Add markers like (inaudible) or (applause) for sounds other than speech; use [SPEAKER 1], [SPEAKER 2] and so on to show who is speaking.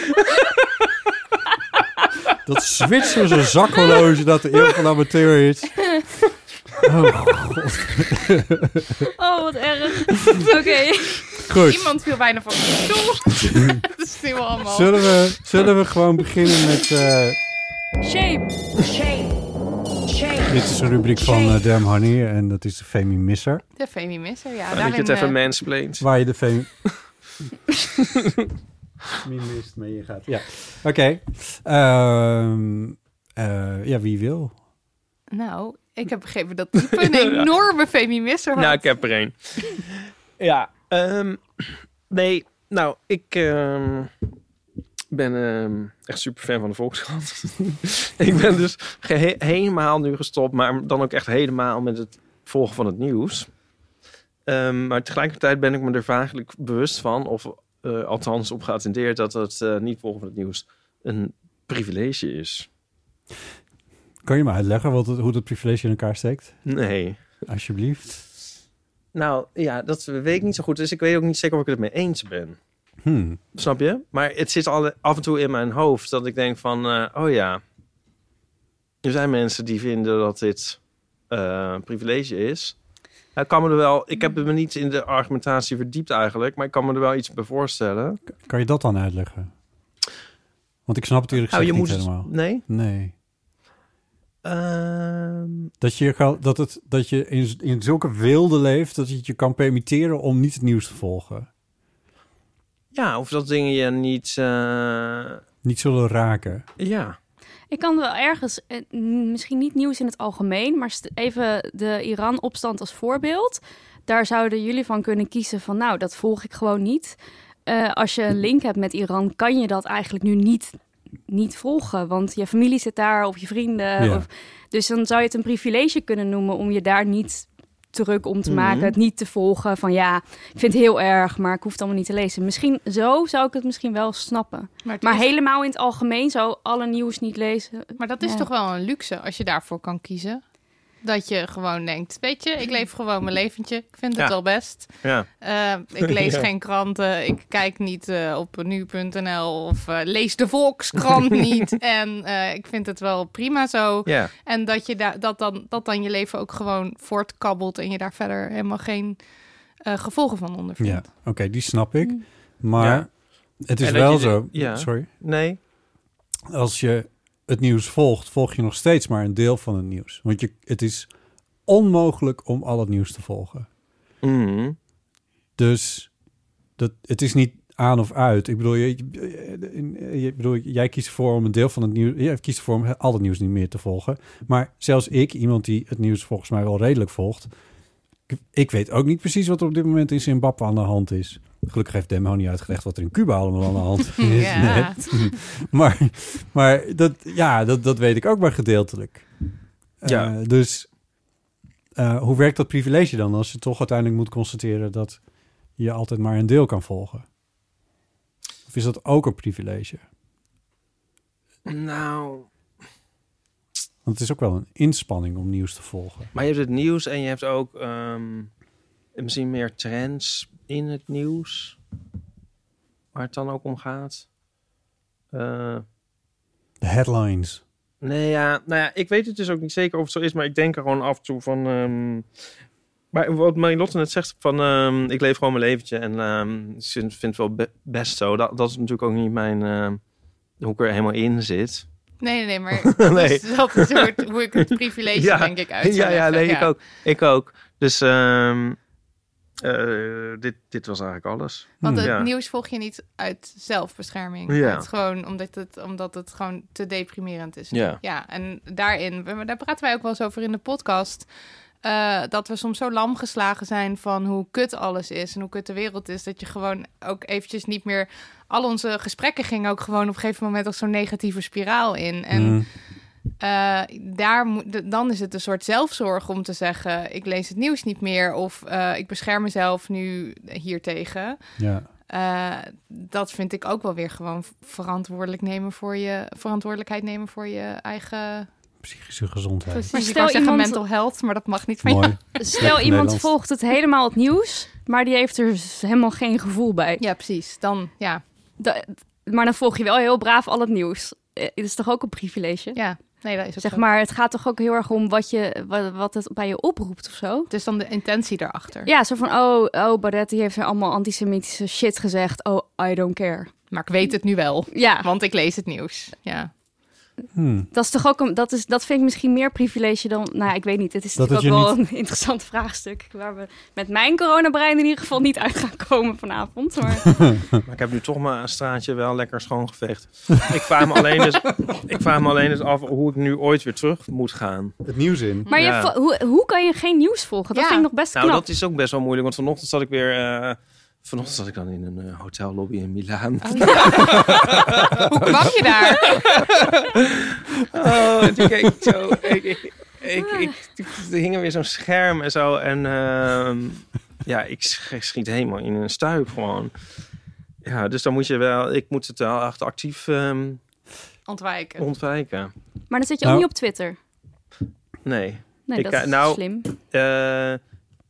[SPEAKER 1] Dat Zwitserse zakhorloge dat de eeuw van de amateur is. Oh,
[SPEAKER 2] Oh, wat
[SPEAKER 1] (laughs)
[SPEAKER 2] erg. Oké.
[SPEAKER 1] goed.
[SPEAKER 3] Iemand viel bijna van de
[SPEAKER 4] (laughs)
[SPEAKER 3] stoel. Dat is nu allemaal.
[SPEAKER 1] Zullen we, zullen we gewoon beginnen met... eh,
[SPEAKER 2] Shame.
[SPEAKER 5] Shame. Shame.
[SPEAKER 1] Dit is een rubriek van eh, Damn Honey en dat is de Femi Misser.
[SPEAKER 3] De Femi Misser, ja. eh,
[SPEAKER 4] dat je het even mansplaint.
[SPEAKER 1] Waar je de Femi... Femi mist mee je gaat. Ja, oké. Ehm, eh, ja, wie wil?
[SPEAKER 3] Nou, ik heb begrepen dat
[SPEAKER 4] (laughs)
[SPEAKER 3] Ipe een enorme Femi Misser had.
[SPEAKER 4] Ja, Nou, ik heb er één. (laughs) ja, ehm, nee, nou, ik ehm, ben ehm, echt super fan van de Volkskrant. (laughs) ik ben dus gehe- helemaal nu gestopt, maar dan ook echt helemaal met het volgen van het nieuws. Ehm, maar tegelijkertijd ben ik me er vaaglijk bewust van, of eh, althans op geattendeerd, dat het eh, niet volgen van het nieuws een privilege is.
[SPEAKER 1] Kan je me uitleggen wat het, hoe dat privilege in elkaar steekt?
[SPEAKER 4] Nee.
[SPEAKER 1] Alsjeblieft.
[SPEAKER 4] Nou ja, dat weet ik niet zo goed. Dus ik weet ook niet zeker of ik het mee eens ben.
[SPEAKER 1] Hmm.
[SPEAKER 4] Snap je? Maar het zit alle, af en toe in mijn hoofd dat ik denk van, eh, oh ja, er zijn mensen die vinden dat dit eh, een privilege is. Nou, Ik kan me er wel, ik heb me niet in de argumentatie verdiept eigenlijk, maar ik kan me er wel iets bij voorstellen.
[SPEAKER 1] Kan je dat dan uitleggen? Want ik snap het eerlijk
[SPEAKER 4] Nou,
[SPEAKER 1] gezegd
[SPEAKER 4] je
[SPEAKER 1] niet
[SPEAKER 4] moet het-
[SPEAKER 1] helemaal.
[SPEAKER 4] nee.
[SPEAKER 1] Nee.
[SPEAKER 4] Ehm,
[SPEAKER 1] Dat je, kan- dat het, dat je in, in zulke wilde leeft dat je het je kan permitteren om niet het nieuws te volgen.
[SPEAKER 4] ja, of dat dingen je niet, eh,
[SPEAKER 1] Niet zullen raken.
[SPEAKER 4] ja.
[SPEAKER 2] Ik kan wel ergens, eh, n- misschien niet nieuws in het algemeen, maar st- even de Iran-opstand als voorbeeld. Daar zouden jullie van kunnen kiezen van, nou, dat volg ik gewoon niet. Eh, als je een link hebt met Iran, kan je dat eigenlijk nu niet, niet volgen. Want je familie zit daar, of je vrienden.
[SPEAKER 1] Ja.
[SPEAKER 2] Of, dus dan zou je het een privilege kunnen noemen om je daar niet druk om te maken.
[SPEAKER 4] Mhm.
[SPEAKER 2] Het niet te volgen van, ja, ik vind het heel erg, maar ik hoef het allemaal niet te lezen. Misschien, zo zou ik het misschien wel snappen.
[SPEAKER 3] het
[SPEAKER 2] Maar
[SPEAKER 3] is-
[SPEAKER 2] helemaal in het algemeen zou alle nieuws niet lezen.
[SPEAKER 3] maar dat is
[SPEAKER 2] Ja.
[SPEAKER 3] toch wel een luxe als je daarvoor kan kiezen. Dat je gewoon denkt, weet je, ik leef gewoon mijn leventje. Ik vind het
[SPEAKER 4] Ja.
[SPEAKER 3] wel best.
[SPEAKER 4] ja.
[SPEAKER 3] Eh,
[SPEAKER 4] (laughs)
[SPEAKER 3] ik lees
[SPEAKER 4] Ja.
[SPEAKER 3] geen kranten. Ik kijk niet eh, op nu.nl of eh, lees de
[SPEAKER 4] (laughs)
[SPEAKER 3] Volkskrant niet. En eh, ik vind het wel prima zo.
[SPEAKER 4] ja.
[SPEAKER 3] En dat, je da- dat, dan, dat dan je leven ook gewoon voortkabbelt en je daar verder helemaal geen eh, gevolgen van
[SPEAKER 1] Ja,
[SPEAKER 3] ondervindt.
[SPEAKER 1] oké, die snap ik. Maar
[SPEAKER 4] Mm. Ja.
[SPEAKER 1] het is
[SPEAKER 4] En dat
[SPEAKER 1] wel
[SPEAKER 4] je de-
[SPEAKER 1] zo.
[SPEAKER 4] ja.
[SPEAKER 1] Sorry.
[SPEAKER 4] Nee.
[SPEAKER 1] Als je het nieuws volgt, volg je nog steeds maar een deel van het nieuws. Want je, het is onmogelijk om al het nieuws te volgen.
[SPEAKER 4] Mhm.
[SPEAKER 1] Dus dat, het is niet aan of uit. Ik bedoel, je, je- je- bedoel, jij kiest ervoor om een deel van het nieuws... Jij kiest ervoor om al het nieuws niet meer te volgen. Maar zelfs ik, iemand die het nieuws volgens mij wel redelijk volgt... Ik, ik weet ook niet precies wat er op dit moment in Zimbabwe aan de hand is. Gelukkig heeft Demo niet uitgelegd wat er in Cuba allemaal aan de hand is.
[SPEAKER 3] Ja.
[SPEAKER 1] net. Maar, maar dat, ja, dat, dat weet ik ook maar gedeeltelijk. Eh,
[SPEAKER 4] Ja.
[SPEAKER 1] dus eh, hoe werkt dat privilege dan als je toch uiteindelijk moet constateren dat je altijd maar een deel kan volgen? Of is dat ook een privilege?
[SPEAKER 4] Nou,
[SPEAKER 1] Want het is ook wel een inspanning om nieuws te volgen.
[SPEAKER 4] Maar je hebt het nieuws en je hebt ook ehm, misschien meer trends in het nieuws. Waar het dan ook om gaat. Eh,
[SPEAKER 1] De headlines.
[SPEAKER 4] nee, ja, nou ja, ik weet het dus ook niet zeker of het zo is, maar ik denk er gewoon af en toe van. ehm, maar wat Marilotte net zegt, van ehm, ik leef gewoon mijn leventje en ehm, ik vind vind het wel be- best zo. Dat, dat is natuurlijk ook niet mijn. ehm, hoe ik er helemaal in zit.
[SPEAKER 3] Nee, nee,
[SPEAKER 4] (laughs)
[SPEAKER 3] nee, maar dat is- dat is hoe, het- hoe ik het privilege
[SPEAKER 4] Ja.
[SPEAKER 3] denk ik uit zou
[SPEAKER 4] (laughs) ja, ja,
[SPEAKER 3] leggen.
[SPEAKER 4] nee, ik ook. Ik ook. Dus ehm, eh, dit, dit was eigenlijk alles.
[SPEAKER 3] Want
[SPEAKER 1] Hmm.
[SPEAKER 3] het
[SPEAKER 4] Hmm. Ja.
[SPEAKER 3] nieuws volg je niet uit zelfbescherming.
[SPEAKER 4] Ja.
[SPEAKER 3] Het is gewoon omdat het, omdat het gewoon te deprimerend is.
[SPEAKER 4] Ja.
[SPEAKER 3] ja, en daarin, we- maar daar praten wij ook wel eens over in de podcast. eh, dat we soms zo lam geslagen zijn van hoe kut alles is en hoe kut de wereld is. Dat je gewoon ook eventjes niet meer. Al onze gesprekken gingen ook gewoon op een gegeven moment als zo'n negatieve spiraal in. En
[SPEAKER 4] Hmm.
[SPEAKER 1] Mm.
[SPEAKER 3] eh, daar moet, d- dan is het een soort zelfzorg om te zeggen: ik lees het nieuws niet meer. Of eh, ik bescherm mezelf nu hiertegen.
[SPEAKER 1] Ja.
[SPEAKER 3] Eh, dat vind ik ook wel weer gewoon verantwoordelijk nemen voor je, verantwoordelijkheid nemen voor je eigen.
[SPEAKER 1] Psychische gezondheid.
[SPEAKER 3] Precies, ik
[SPEAKER 2] stel
[SPEAKER 3] wou zeggen
[SPEAKER 2] iemand-
[SPEAKER 3] mental health, maar dat mag niet van jou.
[SPEAKER 1] Mooi.
[SPEAKER 2] Stel iemand
[SPEAKER 1] Nederlands.
[SPEAKER 2] volgt het helemaal het nieuws, maar die heeft er z- helemaal geen gevoel bij.
[SPEAKER 3] Ja, precies. Dan, ja,
[SPEAKER 2] Da- maar dan volg je wel heel braaf al het nieuws. Eh, Het is toch ook een privilege?
[SPEAKER 3] ja. Nee, dat is ook
[SPEAKER 2] Zeg
[SPEAKER 3] zo.
[SPEAKER 2] maar, het gaat toch ook heel erg om wat, je, wat, wat het bij je oproept of zo?
[SPEAKER 3] Dus dan de intentie daarachter.
[SPEAKER 2] Ja, zo van, oh, oh, Barrett die heeft er allemaal antisemitische shit gezegd. Oh, I don't care.
[SPEAKER 3] Maar ik weet het nu wel,
[SPEAKER 2] Ja,
[SPEAKER 1] (laughs)
[SPEAKER 3] want ik lees het nieuws. Ja.
[SPEAKER 1] Hmm.
[SPEAKER 2] Dat is toch ook een, dat, is, dat vind ik misschien meer privilege dan. Nou, ja, ik weet niet. Het is
[SPEAKER 1] Dat
[SPEAKER 2] natuurlijk
[SPEAKER 1] het
[SPEAKER 2] ook
[SPEAKER 1] je
[SPEAKER 2] wel een interessant vraagstuk. Waar we met mijn coronabrein in ieder geval niet uit gaan komen vanavond. Maar
[SPEAKER 4] Maar ik heb nu toch mijn straatje wel lekker schoongeveegd. (laughs) ik, vraag me alleen dus, ik vraag me alleen dus af hoe ik nu ooit weer terug moet gaan.
[SPEAKER 1] Het nieuws in.
[SPEAKER 2] maar
[SPEAKER 4] Ja.
[SPEAKER 2] je, vo- hoe, hoe kan je geen nieuws volgen? Dat
[SPEAKER 3] Ja.
[SPEAKER 2] vind ik nog best
[SPEAKER 4] Nou,
[SPEAKER 2] knap.
[SPEAKER 4] dat is ook best wel moeilijk, want vanochtend zat ik weer... eh, vanochtend zat ik dan in een eh, hotellobby in Milaan.
[SPEAKER 3] Hoe kwam je daar?
[SPEAKER 4] (laughs) Oh, en toen keek ik zo. Ik, ik, ik, ik, er hing er weer zo'n scherm en zo. En ehm, ja, ik sch- schiet helemaal in een stuip gewoon. Ja, dus dan moet je wel... Ik moet het wel echt actief ehm,
[SPEAKER 3] Ontwijken.
[SPEAKER 4] ontwijken.
[SPEAKER 2] Maar dan zit je
[SPEAKER 1] Nou.
[SPEAKER 2] ook niet op Twitter.
[SPEAKER 4] Nee.
[SPEAKER 2] Nee,
[SPEAKER 4] Ik
[SPEAKER 2] dat
[SPEAKER 4] kijk-
[SPEAKER 2] is
[SPEAKER 4] nou,
[SPEAKER 2] slim.
[SPEAKER 4] Eh,